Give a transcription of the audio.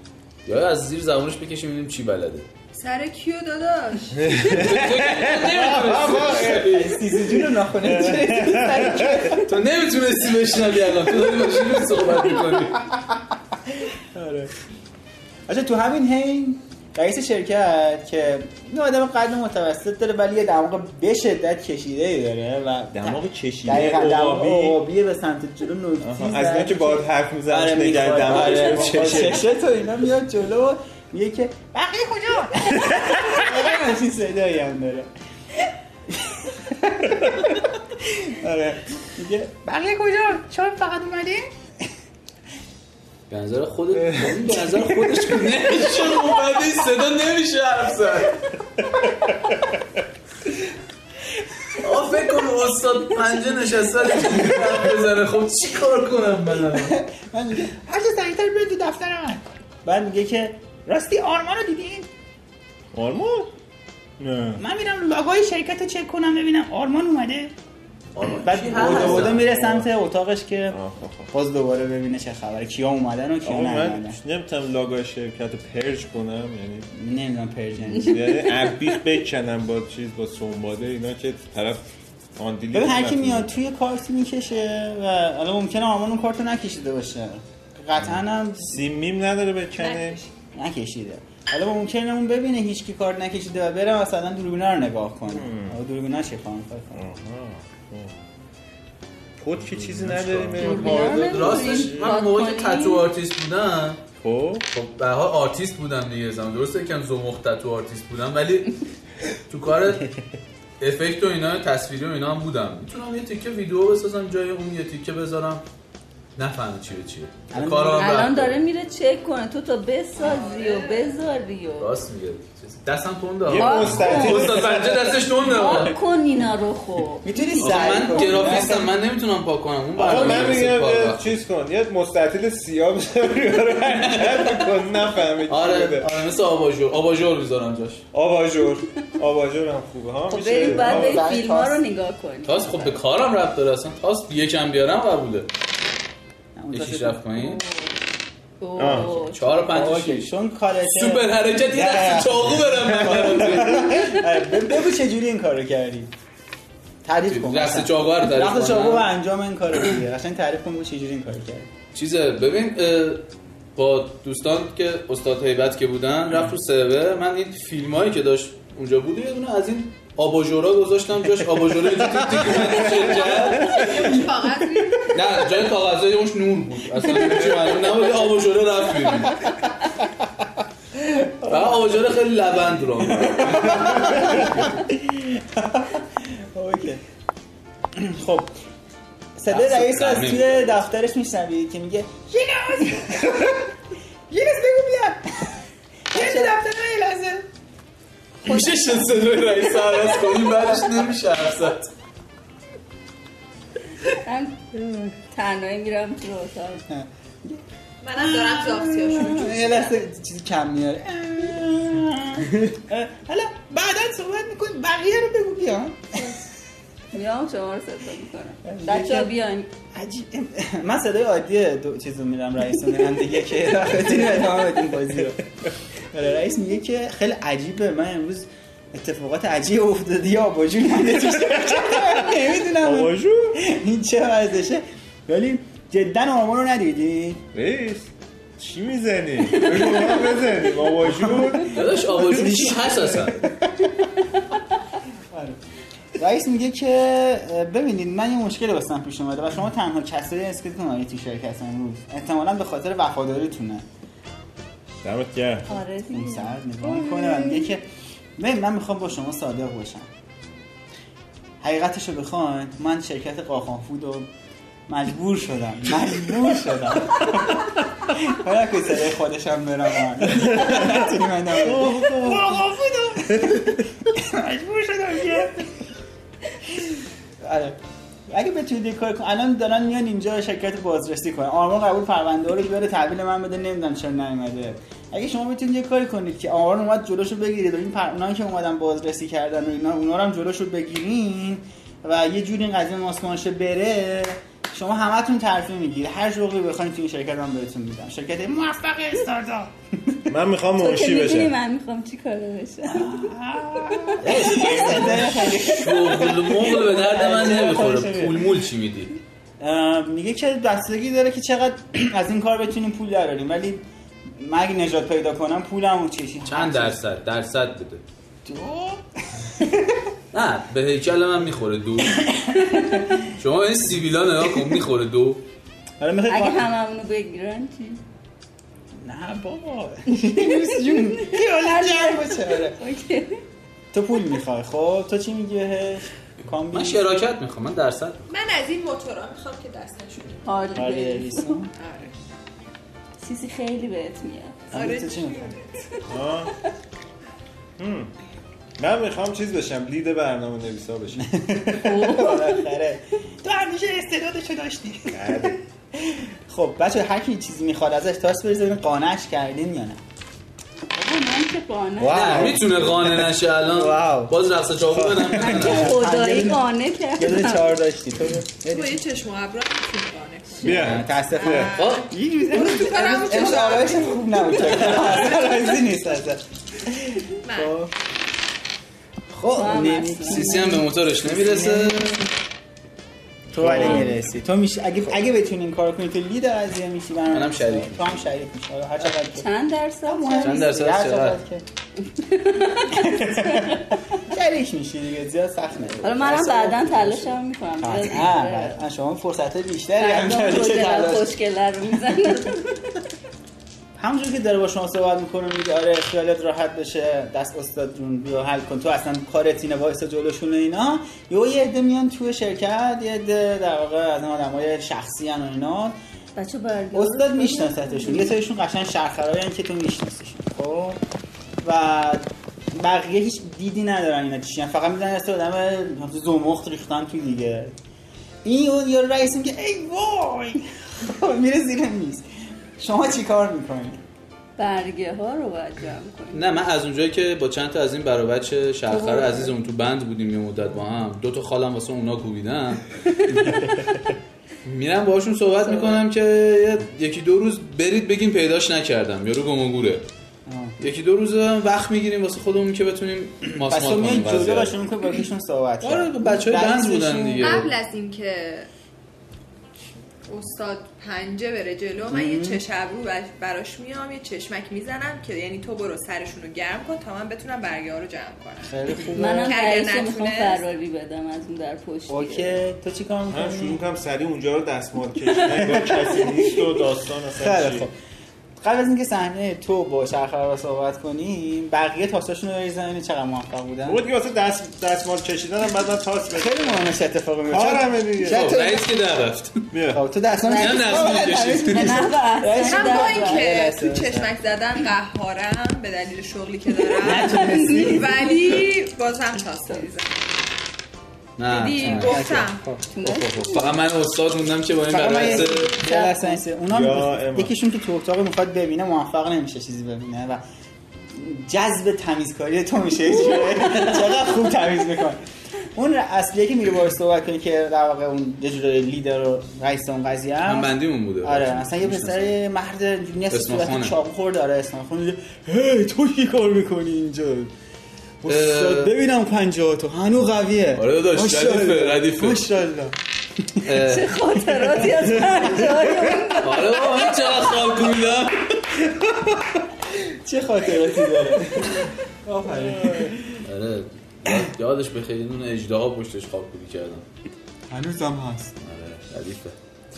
یا از زیر زبانش بکشی ببینیم چی بلده سر کیو داداش سیسی جون رو ناخونه چه؟ تو نمیتونستی بشنوی الان تو داری ماشین رو صحبت میکنی آجا تو همین هین رئیس شرکت که این آدم قد متوسط داره ولی یه دماغ به شدت کشیده ای داره و دماغ کشیده، دقیقاً دماغ عقابی. عقابی به سمت جلو نکتیز از اینا که باید حرف میزنش نگر دماغش آره چشه چشه تو اینا میاد جلو و میگه که بقیه کجا آره همچین صدایی هم داره آره میگه بقیه کجا شما فقط اومدین به نظر خودت این به نظر خودش که نمیشه اومده این صدا نمیشه حرف زد آه، فکر کن استاد پنجه نشسته رو حرف بزنه خب چی کار کنم من الان؟ من میگه هر چه سریعتر بیاین تو دفتر من بعد میگه که راستی آرمان رو دیدین آرمان نه من میرم لاگای شرکت رو چک کنم ببینم آرمان اومده آرمان بعد کی بوده هست؟ بوده میره سمت اتاقش که آه، خب، خب. باز دوباره ببینه چه خبره کیا اومدن و کیا آقا من نیومدن نمیتونم لاگای شرکت رو پرج کنم یعنی نمیدونم پرژن یعنی عبیق بکنم با چیز با سنباده اینا که طرف آندیلی ببین هر کی میاد توی کارت میکشه و حالا ممکنه آرمان اون کارت رو نکشیده باشه قطعا هم سیمیم نداره بکنه نکش. نکشیده حالا ممکنه اون ببینه هیچ کی کارت نکشیده و بره مثلا دوربینا رو نگاه کنه حالا دوربینا چه کار می‌کنه؟ خود که چیزی نداریم خب. بریم دوربینا وارد. رو خب، راستش من موقعی که پاک کنی. تتو آرتیست بودم خب خب به هر حال آرتیست بودم دیگه زمان درسته یکم زمخت تو آرتیست بودم ولی تو کار افکت و اینا تصویری و اینا هم بودم میتونم یه تیکه ویدیو بسازم جای اون یه تیکه بذارم نفهمه چیه به چیه الان- کارم رفت. الان داره میره چک کنه تو تا بسازی و بذاری و راست میگه دستم تنده یه آقا. آه. مستطیل استاد پنجه دستش تنده آقا. پاک کن اینا رو خب میتونی آقا سعی من کنی. گرافیستم من نمیتونم پاک کنم اون آقا برنامه من درست میگم پاک یه وقت. چیز کن یه مستطیل سیاه بزنی رو حرکت کن نفهمه چی آره بوده. آره مثل آباژور آباژور میذارم جاش آباجور آباجور هم خوبه ها خب میشه بریم بعد آه. بریم آه. فیلم ها رو نگاه کنی تاس خب به کارم رفت داره اصلا تاس یکم بیارم قبوله نه، اون یکیش دو تا- رفت پایین اوه. چهار و پنج و اوکی شش چون کارته سوپر حرکت یه دست چاقو برم بکنم. آره، ب- بگو چجوری این کارو کردی تعریف کن دست چاقو رو تعریف رفت چاقو کنم. و انجام این کارو دیگه قشنگ تعریف کن بگو چجوری این کارو کردی چیزه ببین اه، با دوستان که استاد هیبت که بودن رفت رو سرور من این فیلم هایی که داشت اونجا بود یه دونه از این آباژورا گذاشتم جاش آباژورا اینجا تیک تیک اومد تو شرکت. فقط نه جای کاغذای اونش نور بود اصلا هیچی معلوم نبود یه آباژورا رفت بیرون فقط آباژورا خیلی لبند رو اوکی خب صدای دست رئیس رو از زمین توی دفترش میشنوی که میگه یونس یونس بگو بیا یه دفتر لازم میشه شن صدای رئیس عوض کنی بعدش نمیشه حرف زد. من تنهایی میرم تو اتاق منم دارم زاختیا شروع یه لحظه چیزی کم میاره حالا بعدا صحبت میکنی بقیه رو بگو بیا میام شما رو صدا میکنم یکم- بچه ها بیاین عجیب من صدای عادی دو چیزو میرم رئیس رو میرم دیگه که بتونیم ادامه بدیم بازی رو آره، رئیس میگه که خیلی عجیبه من امروز اتفاقات عجیب افتاده یا آباجون نده نمیدونم آباجور این چه ورزشه ولی جدا آمار رو ندیدی رئیس چی میزنی؟ بگو ما بزنیم آباجور داداش آباژور چی هست اصلا رئیس میگه که اه، ببینید من یه مشکلی واسم پیش اومده و شما تنها کسایی هستید که کناری تو شرکت امروز احتمالا به خاطر وفاداریتونه دمت گرم آره دیگه. اون سر نگاه میکنه و میگه که ببین من میخوام با شما صادق باشم حقیقتشو بخواین من شرکت قاقان فود رو مجبور شدم مجبور شدم حالا که صدای خودشم برم من. نتونی من نباشم. قاقان فود رو مجبور شدم که آره اگه بتونید این کار کن الان دارن میان اینجا شرکت بازرسی کنن آرمان قبول پرونده ها رو بیاره تحویل من بده نمیدونم چرا نیومده اگه شما بتونید یه کاری کنید که آرمان اومد جلوشو بگیرید و این پر... اونایی که اومدن بازرسی کردن و اینا اونا رو هم جلوشو بگیرین و یه جوری این قضیه ماسمانشه بره شما همتون ترفیع میگیرید هر شغلی بخواید تو این شرکت هم بهتون میدم شرکت موفق استارتاپ من میخوام تو که منشی میدونی بشم من میخوام چی کاره بشم شغل مغل به درد من نمیخوره پول مول چی میدی اه، میگه که دستگی داره که چقدر از این کار بتونیم پول دراریم ولی من اگه نجات پیدا کنم پولم و چیشی چند درصد درصد بده دو نه به هیکل من میخوره دو شما این سیویلا نگاه کن میخوره دو حالا میخوای اگه با- هممونو بگیرن چی؟ نه بابا یوس جون خیالت جمع باشه، آره. اوکی تو پول میخوای خب تو چی میگی بهش کامبی من شراکت میخوام من درصد میخوام. من از این موتورا میخوام که دستشون حال آره، بهت. دیویسون. آره سیسی خیلی بهت میاد آره، تو چی می‌خوای؟ آه. هم. من میخوام چیز بشم لید برنامه نویسا بشم بالاخره آره. تو همیشه استعدادشو داشتی آره. خب بچه هر کی چیزی میخواد ازش تاس بریزه ببین قانعش کردین یا نه بابا من که قانع واو. نه میتونه قانع نشه الان واو. باز رقص چاقو من بدم که خدایی پنجره- قانع یه دونه کردم چهار داشتی تو با یه چشم و ابرا میتونی قانع کنی بیا تاسفانه آه، کارم امروز آرایش خوب نبود راضی نیست ازت من خب هم نمی- سیسی هم به موتورش نمیرسه تو ولی میرسی تو میشه اگه اگه بتونی این کارو کنی تو لید از یه میشی برنامه منم شریک تو هم شریک میشی آره، هر چقدر که چند درصد چند درصد هر چقدر؟ چقدر که شریک میشی دیگه زیاد سخت نده حالا منم بعدا تلاشم میکنم آه، شما فرصت بیشتری هم کردی که تلاش خوشگله رو میزنم همونجور که داره با شما صحبت میکنه میگه آره خیالت راحت بشه دست استاد جون بیا حل کن تو اصلا کارت اینه وایسا جلوشون و اینا یهو یه عده میان توی شرکت یه عده در واقع از اون آدمای شخصی ان و اینا بچه برگرد استاد میشناستشون یه تایشون قشنگ شرخرایی که تو میشناسیشون خب و بقیه هیچ دیدی ندارن اینا چیشن فقط میدونن است آدم زمخت ریختن تو دیگه این اون یا رئیس میگه ای وای خب، میره زیر میز شما چیکار میکنید برگه ها رو باید جمع کنیم نه من از اونجایی که با چند تا از این برا بچه شهرخر عزیزمون تو بند بودیم یه مدت با هم دو تا خالم واسه اونا کوبیدم میرم باهاشون صحبت میکنم که یه- یکی دو روز برید بگین پیداش نکردم یارو گم و گوره یکی دو روز هم وقت میگیریم واسه خودمون که بتونیم پس ماسمات تو میای کنیم جلو و وضعیت. شروع می‌کنی با یکیشون صحبت کرد. آره بچه های بند بودن رئیسشون- دیگه قبل از اینکه استاد پنجه بره جلو من یه چشم رو براش میام یه چشمک میزنم که یعنی تو برو سرشون رو گرم کن تا من بتونم برگه ها رو جمع کنم خیلی خوبه منم که اگه رئیس رو میخوام نتونست- فراری بدم از اون در پشت اوکی تو چیکار من شروع میکنی کنم سریع اونجا رو دستمال کشیدن با کسی نیست و داستان اصلا خیلی چی خوب قبل از اینکه صحنه تو با شرخر رو صحبت کنیم بقیه تاساشون رو بریزن ببینیم چقدر موفق بودن بود که واسه دست دستمال کشیدن هم بعد من تاس بده خیلی مهمه چه اتفاقی کارمه میفته دیگه. چه- خب، چه رئیس که در رفت بیا خب، تو دستان نه، نه، دیگه. نه بس. رئیس هم با اینکه بله، تو بله. چشمک زدن قهارم به دلیل شغلی که دارم ولی بازم تاس میزنم نه دیدی نه. خب، گفتم فقط من استاد موندم که با این فقط برا من یه- بچه یه لحظه اینسه. اونا یا می‌خواد- اما. یکیشون که تو اتاق میخواد ببینه موفق نمیشه چیزی ببینه و جذب تمیزکاری تو میشه یه جوره. چقدر خوب تمیز میکنه اون اصلیه که میره باهاش صحبت کنی که در واقع اون یه جوره لیدر و رئیس اون قضیه هم است. بندیمون بوده آره اصلا یه پسر یه مرد اینجوری هست اسم صورت خانه. چاقو خورد آره اسم خونه میگه هی تو چی کار میکنی اینجا استاد اه. ببینم پنجاه تو هنو قویه آره داداش، ماشاءالله. ردیفه، ردیفه. ماشاءالله اه، چه خاطراتی از پنجه های آره بابا من چقدر خال کوبیدم چه خاطراتی داره آفرین آره یاد- یادش به خیلی اون اجدها پشتش خاک کوبی کردم هنوزم هست آره ردیفه